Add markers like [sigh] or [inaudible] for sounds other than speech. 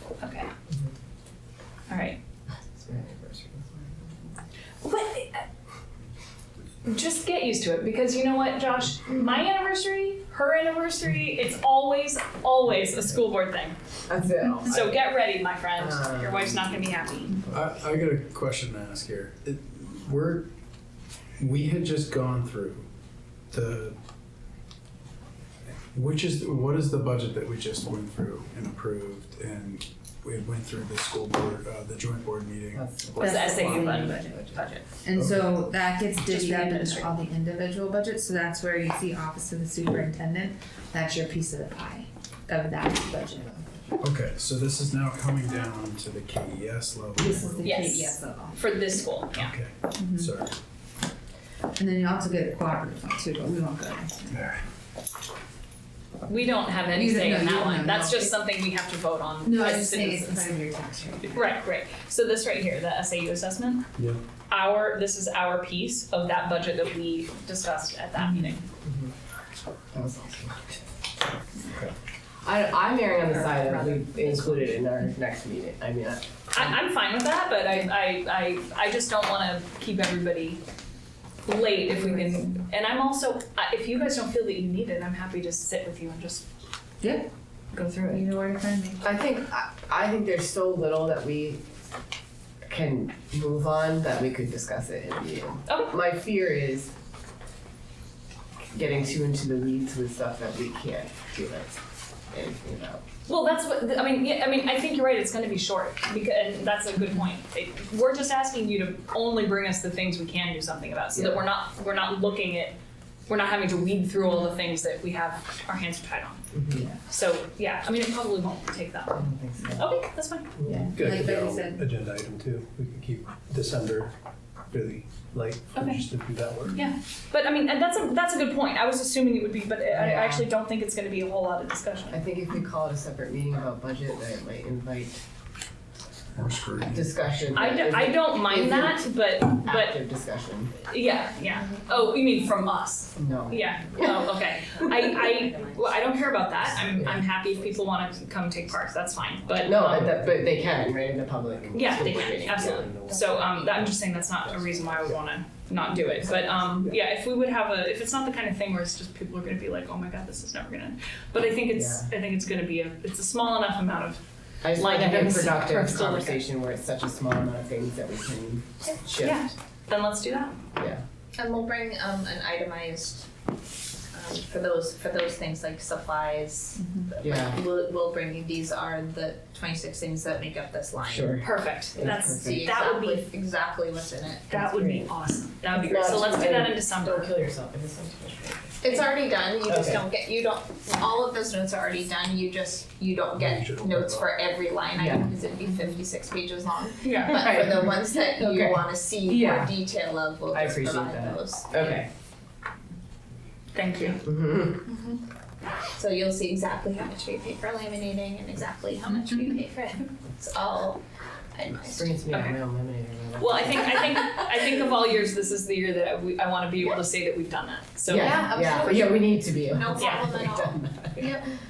8th. Okay. All right. But uh, just get used to it because you know what, Josh? My anniversary, her anniversary, it's always, always a school board thing. I feel. So get ready, my friend. Your wife's not going to be happy. I, I got a question to ask here. It, we're we had just gone through the which is what is the budget that we just went through and approved and we went through the school board uh, the joint board meeting. Was the SAU fine. budget? budget. And so that gets Just the divvied into administrative. all the individual budgets, so that's where you see office of the superintendent, that's your piece of the pie of that budget. Okay, so this is now coming down to the KES level. This is the E Yes. KES level. For this school, yeah. Okay, sorry. And then you also get the cooperative one too, but we won't go there. We don't have any You don't- say no, in you that don't one. have That's no- just something we have to vote on No, I as was just saying it's in citizens. front of your tax rate. Right, right. So this right here, the SAU assessment. Yeah. Our this is our piece of that budget that we discussed at that meeting. I, I'm erring on the side of we include it in our next meeting. I mean, I- I, I'm fine with that, but I, I, I, I just don't wanna keep everybody late if we can, and I'm also, I- if you guys don't feel that you need it, I'm happy to sit with you and just Yeah. go through You it. know where to find me. I think, I, I think there's so little that we can move on that we could discuss it in a meeting. Okay. My fear is getting too into the weeds with stuff that we can't do it, anything about. Well, that's what, I mean, yeah, I mean, I think you're right, it's gonna be short, because, and that's a good point. It- We're just asking you to only bring us the things we can do something about, so that Yeah. we're not, we're not looking at, we're not having to weed through all the things that we have our hands tied on. Mhm. So, yeah, I mean, it probably won't take that I long. don't think so. Okay, that's fine. Yeah. Good. Like Becky said. Agenda item two. We could keep December really light, Okay. just to do that work. But I mean, and that's a that's a good point. I was assuming it would be, but I, I Yeah. actually don't think it's going to be a whole lot of discussion. I think if we call it a separate meeting about budget, then it might invite We're screwed. discussion. I, that do, isn't not mind that, but but Active discussion, yeah, yeah. Oh, you mean from us? no. Yeah. Oh, okay. I I well, I don't care about that. I'm I'm happy if people want to come take part. That's fine. But No, um, but that, but they can, right, in the public. yeah, they school can meeting. absolutely. So um, that, I'm just saying that's not a reason why I would want to not do it. But um, yeah, if we would have a, if it's not the kind of thing where it's just people are going to be like, oh my god, this is never going to. But I think it's I think it's going to be a it's a small enough amount of I just Line like a items for productive us to look at. conversation where it's such a small amount of things that we can Yeah. shift. then let's do that. And we'll bring um an itemized um for those for those things like supplies. Yeah, We'll we'll bring you, these are the twenty six things that make up this line. sure. Perfect. Yeah, That's perfect. See that would be exactly exactly what's in it. that would be awesome. That would be great. It's So not let's do too that in bad. Don't [laughs] December. kill yourself, it is so much work. It's already done, you just Okay. don't get, you don't, all of those notes are already done, you just, you don't You get should open notes it up. for every line item, Yeah. because it'd be fifty-six pages long. [laughs] Yeah. But for Right. the ones that you Okay. wanna see more Yeah. detail of, we'll I just appreciate provide that. those. Okay. Thank you. Mhm. So you'll see exactly how much we pay for laminating and exactly how much we pay for it, it's all itemized. Brings me Okay. my own lemonade. I love it. Well, I think I think I think of all years, this is the year that I, we, I want to be able to say that we've done that. So Yeah, Yeah, yeah, absolutely. yeah, we need to be. able No to- [laughs] problem at all. Yep.